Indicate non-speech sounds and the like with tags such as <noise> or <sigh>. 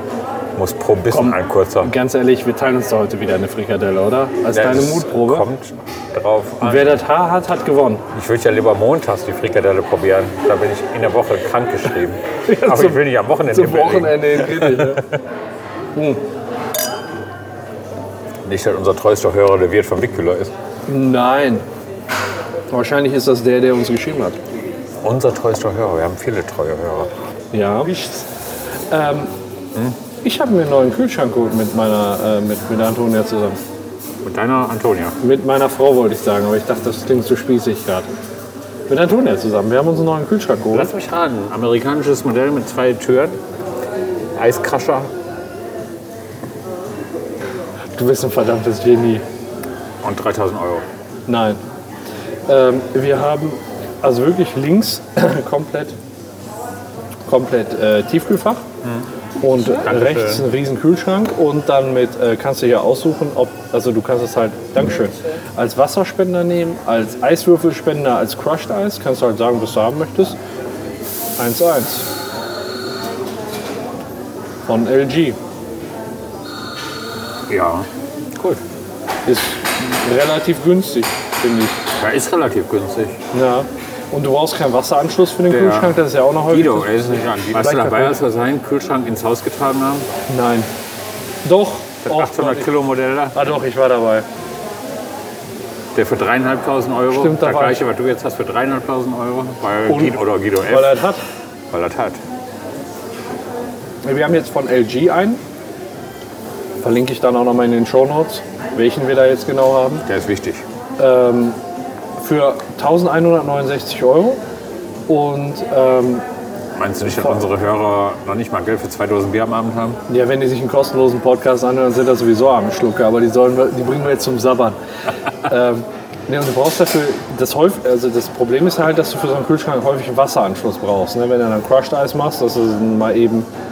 muss pro Bissen ein kurzer. Ganz ehrlich, wir teilen uns da heute wieder eine Frikadelle, oder? Als kleine Das Mutprobe. Kommt drauf an. Wer das Haar hat, hat gewonnen. Ich würde ja lieber montags die Frikadelle probieren. Da bin ich in der Woche krank geschrieben. Aber zum- ich will nicht am Wochenende. Zum im Bett liegen. Wochenende in Kritisch. <laughs> ne? Nicht, dass unser treuester Hörer der Wirt von Wickkühler ist. Nein. Wahrscheinlich ist das der, der uns geschrieben hat. Unser treuester Hörer. Wir haben viele treue Hörer. Ja. Ähm, Ich habe mir einen neuen Kühlschrank geholt mit meiner, äh, mit, mit Antonia zusammen. Mit deiner Antonia. Mit meiner Frau wollte ich sagen, aber ich dachte, das klingt zu spießig gerade. Mit Antonia zusammen. Wir haben uns einen neuen Kühlschrank geholt. Lass mich raten. Amerikanisches Modell mit zwei Türen. Eiskrascher. Du bist ein verdammtes Genie. und 3000 Euro. Nein. Ähm, wir haben also wirklich links <clears throat> komplett, komplett äh, Tiefkühlfach und rechts einen riesen Kühlschrank und dann mit äh, kannst du hier aussuchen, ob also du kannst es halt, Dankeschön, als Wasserspender nehmen, als Eiswürfelspender, als Crushed Eis, kannst du halt sagen, was du haben möchtest. 1 zu 1. Von LG. Ja. Cool. Ist relativ günstig, finde ich. Ja, ist relativ günstig. Ja. Und du brauchst keinen Wasseranschluss für den Der Kühlschrank, das ist ja auch noch häufig. Guido, er ist nicht an. Warst du dabei, als wir seinen Kühlschrank ins Haus getragen haben? Nein. Doch. Das Och, 800 Gott, Kilo Modell da, ich- Ah doch, ich war dabei. der für 3.500 Euro. Stimmt, da der war gleiche, was du jetzt hast, für 3.500 Euro. Bei Und- Guido oder Guido F. Weil er das hat. weil das hat. Wir haben jetzt von LG einen. Verlinke ich dann auch nochmal in den Show Notes. welchen wir da jetzt genau haben, Der ist wichtig. für 1169 Euro. Und ähm, Meinst du nicht, dass unsere Hörer noch nicht mal Geld für zwei Dosen Bier am Abend haben? ja, wenn die sich einen kostenlosen Podcast anhören, sind das sowieso arme Schlucke, aber die, sollen wir, die bringen wir jetzt zum Sabbern. ähm, nee, und du brauchst dafür, das, häuf- also das Problem ist halt, dass du für so einen Kühlschrank häufig einen Wasseranschluss brauchst. Ne? Wenn du dann Crushed Eis machst, dass du mal eben